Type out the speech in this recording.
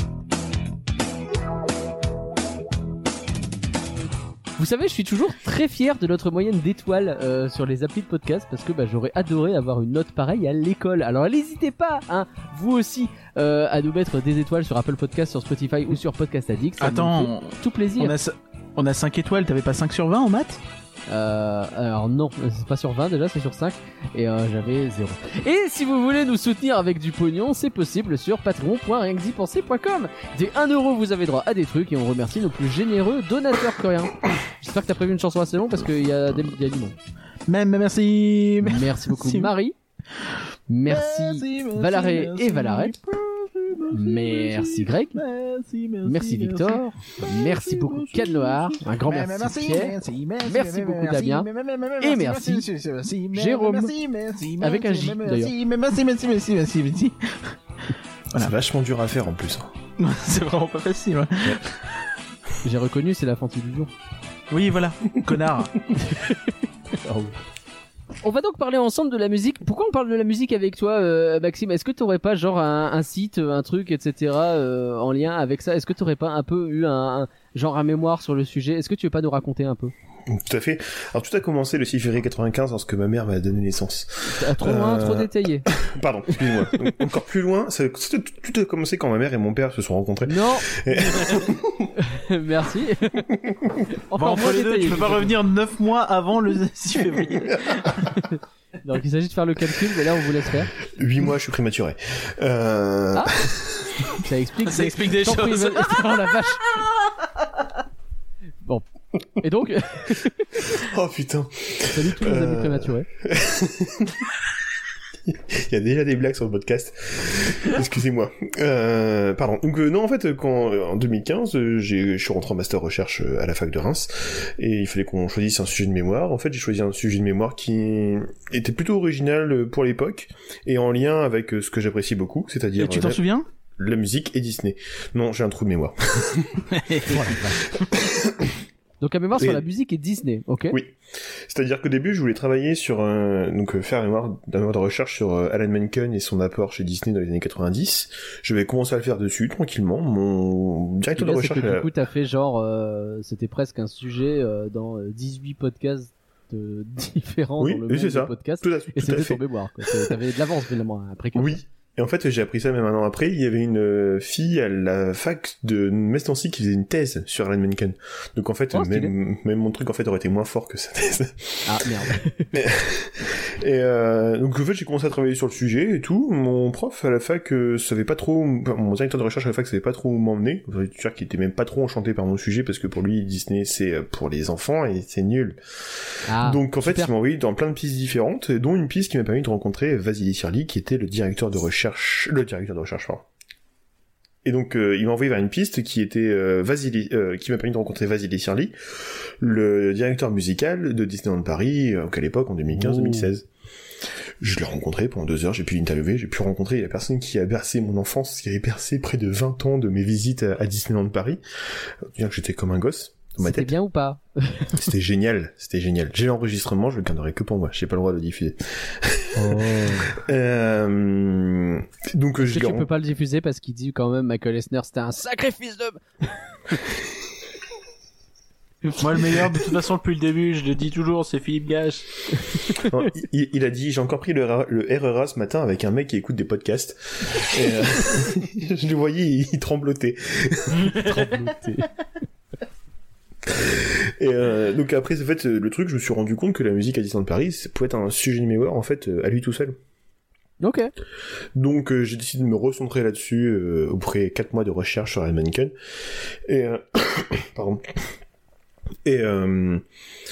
Vous savez, je suis toujours très fier de notre moyenne d'étoiles euh, sur les applis de podcast parce que bah, j'aurais adoré avoir une note pareille à l'école. Alors n'hésitez pas, hein, vous aussi, euh, à nous mettre des étoiles sur Apple Podcast, sur Spotify ou sur Podcast Addict. Ça Attends, fait tout plaisir. on a, On a 5 étoiles, t'avais pas 5 sur 20 en maths? Euh, alors non, c'est pas sur 20 déjà, c'est sur 5 et euh, j'avais 0. Et si vous voulez nous soutenir avec du pognon, c'est possible sur patreon.rienquedipenser.com. Dès 1 euro, vous avez droit à des trucs et on remercie nos plus généreux donateurs coréens. J'espère que t'as prévu une chanson assez longue parce qu'il y a des y a du monde. Même, merci. Merci beaucoup Merci. Marie. Merci Valaré et Valaret. Merci Greg. Merci, merci, Merci Victor. Merci beaucoup Cal Noir. Un grand merci Pierre. Merci beaucoup, Damien. Et merci, Jérôme. Avec un J, d'ailleurs. Merci, merci, merci, merci, merci. C'est vachement dur à faire en plus. hein. C'est vraiment pas facile. ouais. J'ai reconnu, c'est la fantaisie du jour. Oui, voilà. Connard. On va donc parler ensemble de la musique. Pourquoi on parle de la musique avec toi, euh, Maxime? Est-ce que t'aurais pas genre un, site, un truc, etc. euh, en lien avec ça? Est-ce que t'aurais pas un peu eu un, un- genre un mémoire sur le sujet? Est-ce que tu veux pas nous raconter un peu? Tout à fait. Alors tout a commencé le 6 février 95 lorsque ma mère m'a donné naissance. Trop loin, Euh, trop détaillé. Pardon, excuse-moi. Encore plus loin, ça- tout, tout a commencé quand ma mère et mon père se sont rencontrés. Non. Et- Merci. Bon, Encore entre moins les deux, tu peux pas revenir 9 mois avant le 6 février. Donc il s'agit de faire le calcul, mais là on vous laisse faire. 8 mois, je suis prématuré. Euh... Ah. Ça explique. Ça explique des Tant pis, choses. Oh la vache. Et donc, Oh putain, salut tous nos amis Euh, prématurés. il y a déjà des blagues sur le podcast. Excusez-moi. Euh, pardon. Donc euh, non, en fait, quand en 2015, euh, j'ai, je suis rentré en master recherche à la fac de Reims et il fallait qu'on choisisse un sujet de mémoire. En fait, j'ai choisi un sujet de mémoire qui était plutôt original pour l'époque et en lien avec ce que j'apprécie beaucoup, c'est-à-dire Et tu t'en souviens? la musique et Disney. Non, j'ai un trou de mémoire. Donc à mémoire Et- sur la musique et Disney, ok? Oui. C'est-à-dire qu'au début, je voulais travailler sur un, donc euh, faire un mémoire, de recherche sur euh, Alan Menken et son apport chez Disney dans les années 90. Je vais commencer à le faire dessus tranquillement. Mon directeur de recherche, que du euh, coup t'as fait genre, euh, c'était presque un sujet euh, dans euh, 18 podcasts euh, différents Oui, dans le oui, monde des ça. podcasts. tout à, Et tout à c'était ton mémoire, T'avais de l'avance finalement après. Oui. Et en fait, j'ai appris ça même un an après. Il y avait une euh, fille à la fac de Mestancy qui faisait une thèse sur Alan Menken. Donc en fait, Oh, même, même mon truc en fait aurait été moins fort que sa thèse. Ah merde. Et euh, donc en fait j'ai commencé à travailler sur le sujet et tout. Mon prof à la fac euh, savait pas trop, enfin, mon directeur de recherche à la fac savait pas trop où m'emmener. Dire qu'il était même pas trop enchanté par mon sujet parce que pour lui Disney c'est pour les enfants et c'est nul. Ah, donc en fait il m'a envoyé dans plein de pistes différentes, dont une piste qui m'a permis de rencontrer Vasily Sirli qui était le directeur de recherche, le directeur de recherche pardon. Et donc euh, il m'a envoyé vers une piste qui était euh, Vasily, euh, qui m'a permis de rencontrer Vasily Sirli, le directeur musical de Disneyland Paris, qu'à l'époque en 2015-2016. Je l'ai rencontré pendant deux heures, j'ai pu l'interviewer, j'ai pu rencontrer la personne qui a bercé mon enfance, qui avait bercé près de 20 ans de mes visites à, à Disneyland Paris. J'étais comme un gosse dans ma C'était bien ou pas? C'était génial, c'était génial. J'ai l'enregistrement, je le garderai que pour moi, j'ai pas le droit de le diffuser. Euh, donc euh, Est-ce je l'ai tu peux pas le diffuser parce qu'il dit quand même Michael Esner c'était un sacrifice de. Moi, le meilleur, de toute façon, depuis le début, je le dis toujours, c'est Philippe Gache. Non, il, il a dit j'ai encore pris le, RRA le RRA ce matin avec un mec qui écoute des podcasts. Et, euh, je le voyais, il, il tremblotait. Et euh, donc après en fait le truc, je me suis rendu compte que la musique à Disneyland Paris, ça pouvait être un sujet de mémoire en fait euh, à lui tout seul. Ok. Donc euh, j'ai décidé de me recentrer là-dessus euh, après quatre mois de recherche sur Menken. Et euh, pardon. Et euh,